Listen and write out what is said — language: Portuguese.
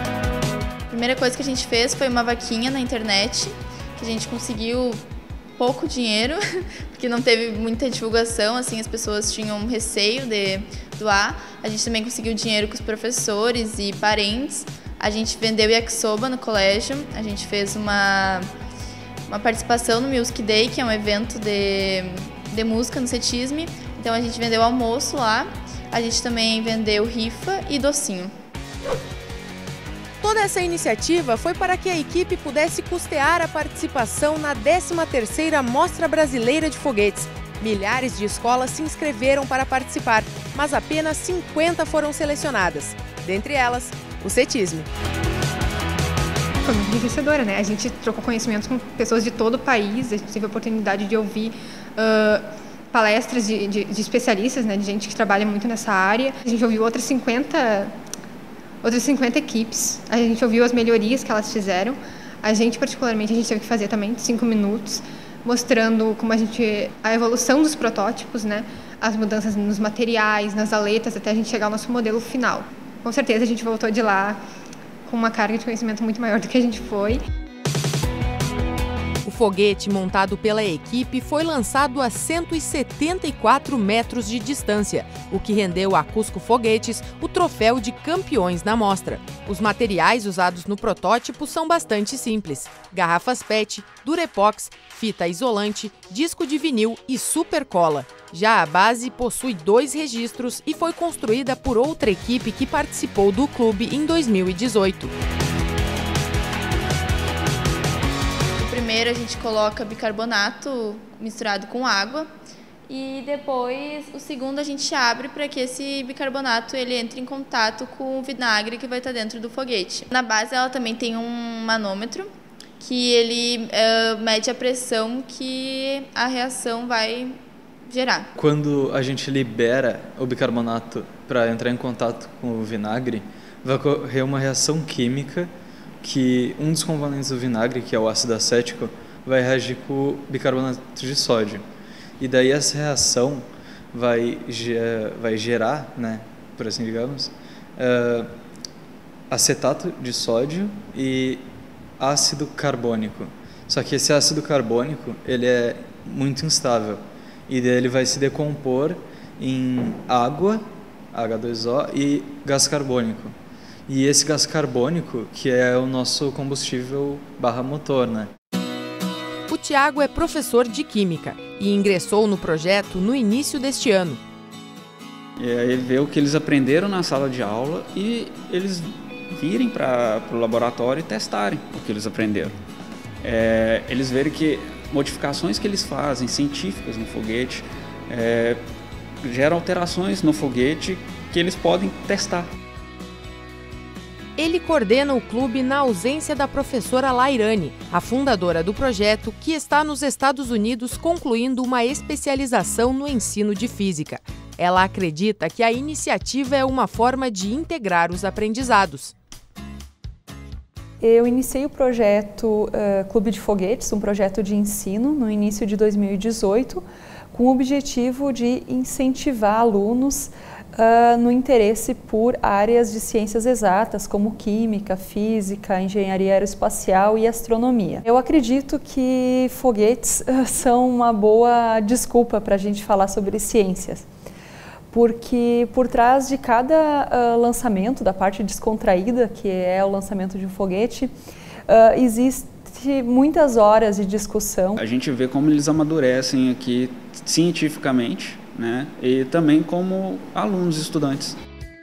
A primeira coisa que a gente fez foi uma vaquinha na internet, que a gente conseguiu pouco dinheiro, porque não teve muita divulgação, assim, as pessoas tinham receio de doar. A gente também conseguiu dinheiro com os professores e parentes. A gente vendeu yakisoba no colégio, a gente fez uma, uma participação no Music Day, que é um evento de, de música no CETISME. Então a gente vendeu almoço lá, a gente também vendeu rifa e docinho. Toda essa iniciativa foi para que a equipe pudesse custear a participação na 13ª Mostra Brasileira de Foguetes. Milhares de escolas se inscreveram para participar, mas apenas 50 foram selecionadas. Dentre elas, o CETISME. Foi muito enriquecedora, né? A gente trocou conhecimentos com pessoas de todo o país, a gente teve a oportunidade de ouvir uh, palestras de, de, de, especialistas, né? De gente que trabalha muito nessa área. A gente ouviu outras 50 outras 50 equipes. A gente ouviu as melhorias que elas fizeram. A gente, particularmente, a gente teve que fazer também cinco minutos, mostrando como a gente a evolução dos protótipos, né? As mudanças nos materiais, nas aletas, até a gente chegar ao nosso modelo final. Com certeza a gente voltou de lá com uma carga de conhecimento muito maior do que a gente foi foguete montado pela equipe foi lançado a 174 metros de distância, o que rendeu a Cusco Foguetes o troféu de campeões na mostra. Os materiais usados no protótipo são bastante simples: garrafas PET, Durepox, fita isolante, disco de vinil e supercola. Já a base possui dois registros e foi construída por outra equipe que participou do clube em 2018. Primeiro a gente coloca bicarbonato misturado com água e depois o segundo a gente abre para que esse bicarbonato ele entre em contato com o vinagre que vai estar dentro do foguete. Na base ela também tem um manômetro que ele uh, mede a pressão que a reação vai gerar. Quando a gente libera o bicarbonato para entrar em contato com o vinagre, vai ocorrer uma reação química que um dos componentes do vinagre, que é o ácido acético, vai reagir com o bicarbonato de sódio. E daí essa reação vai, vai gerar, né, por assim digamos, uh, acetato de sódio e ácido carbônico. Só que esse ácido carbônico ele é muito instável e daí ele vai se decompor em água, H2O e gás carbônico. E esse gás carbônico, que é o nosso combustível barra motor, né? O Tiago é professor de Química e ingressou no projeto no início deste ano. E aí ele vê o que eles aprenderam na sala de aula e eles virem para o laboratório e testarem o que eles aprenderam. É, eles verem que modificações que eles fazem científicas no foguete é, geram alterações no foguete que eles podem testar. Ele coordena o clube na ausência da professora Lairane, a fundadora do projeto, que está nos Estados Unidos concluindo uma especialização no ensino de física. Ela acredita que a iniciativa é uma forma de integrar os aprendizados. Eu iniciei o projeto uh, Clube de Foguetes, um projeto de ensino, no início de 2018, com o objetivo de incentivar alunos uh, no interesse por áreas de ciências exatas, como química, física, engenharia aeroespacial e astronomia. Eu acredito que foguetes uh, são uma boa desculpa para a gente falar sobre ciências porque por trás de cada uh, lançamento, da parte descontraída, que é o lançamento de um foguete, uh, existe muitas horas de discussão. A gente vê como eles amadurecem aqui cientificamente, né? E também como alunos, estudantes.